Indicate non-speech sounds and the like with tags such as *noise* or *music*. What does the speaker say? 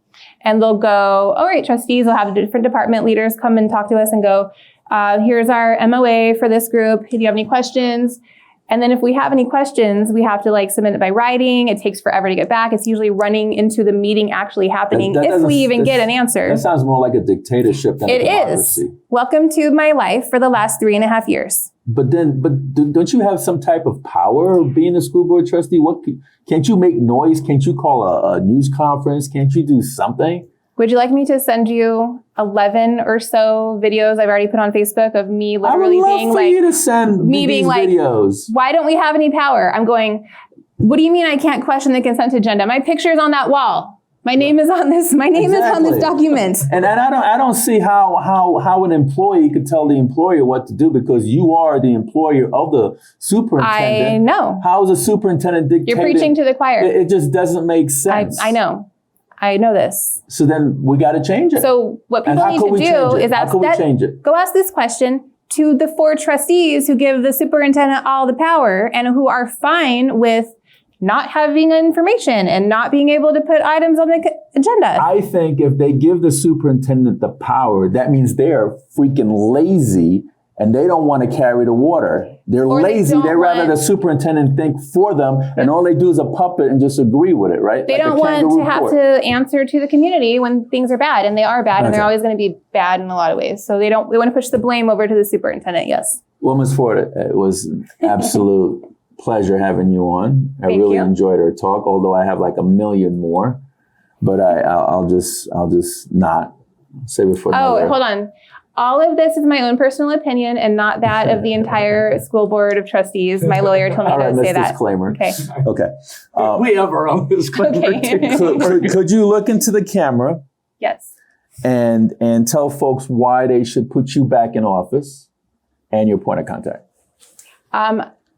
and they'll go, all right, trustees, we'll have different department leaders come and talk to us and go, uh, here's our MOA for this group. Do you have any questions? And then if we have any questions, we have to like submit it by writing. It takes forever to get back. It's usually running into the meeting actually happening that if doesn't- we even get an that's- answer. That sounds more like a dictatorship than It a is. democracy. Welcome to my life for the last three and a half years. But then, but d- don't you have some type of power of being a school board trustee? What c- can't you make noise? Can't you call a, a news conference? Can't you do something? Would you like me to send you 11 or so videos I've already put on Facebook of me literally I would love being for like, you to send me me being these like- videos. why don't we have any power? I'm going, what do you mean I can't question the consent agenda? My picture is on that wall. My name is on this. My name is on this Exactly. document. And, and I don't I don't see how how how an employee could tell the employer what to do because you are the employer of the I superintendent. know. How is a superintendent dictating? You're preaching to the it, choir. it just doesn't make I, sense. I know. I know this. So then we got to change it. So what and people how need could we to change do it? is how ask could we that, change it? go ask this question to the four trustees who give the superintendent all the power and who are fine with not having information and not being able to put items on the c- agenda. I think if they give the superintendent the power, that means they're freaking lazy and they don't want to carry the water. They're Or they lazy. don't They rather the want- superintendent think for them, and all they do is a puppet and just agree with it, right? They Like a don't want kangaroo to have court. to answer to the community when things are bad, and they are bad, and they're Okay. always going to be bad in a lot of ways. So they don't. They want to push the blame over to the superintendent. Yes, Well, Ms. Ford, it it was *laughs* an absolute pleasure having you on. I Thank really you. enjoyed our talk, although I have like a million more. But I, I'll, I'll just, I'll just not save it for Oh, another. hold on. All of this is my own personal opinion and not that of *laughs* the entire school board of trustees. My lawyer told me All right, not to let's say that. disclaimer. Okay. Okay. Um, we have our own *laughs* disclaimer. Okay. too. *laughs* could, could, could you look into the camera Yes. and and tell folks why they should put you back in office and your point of contact? Um,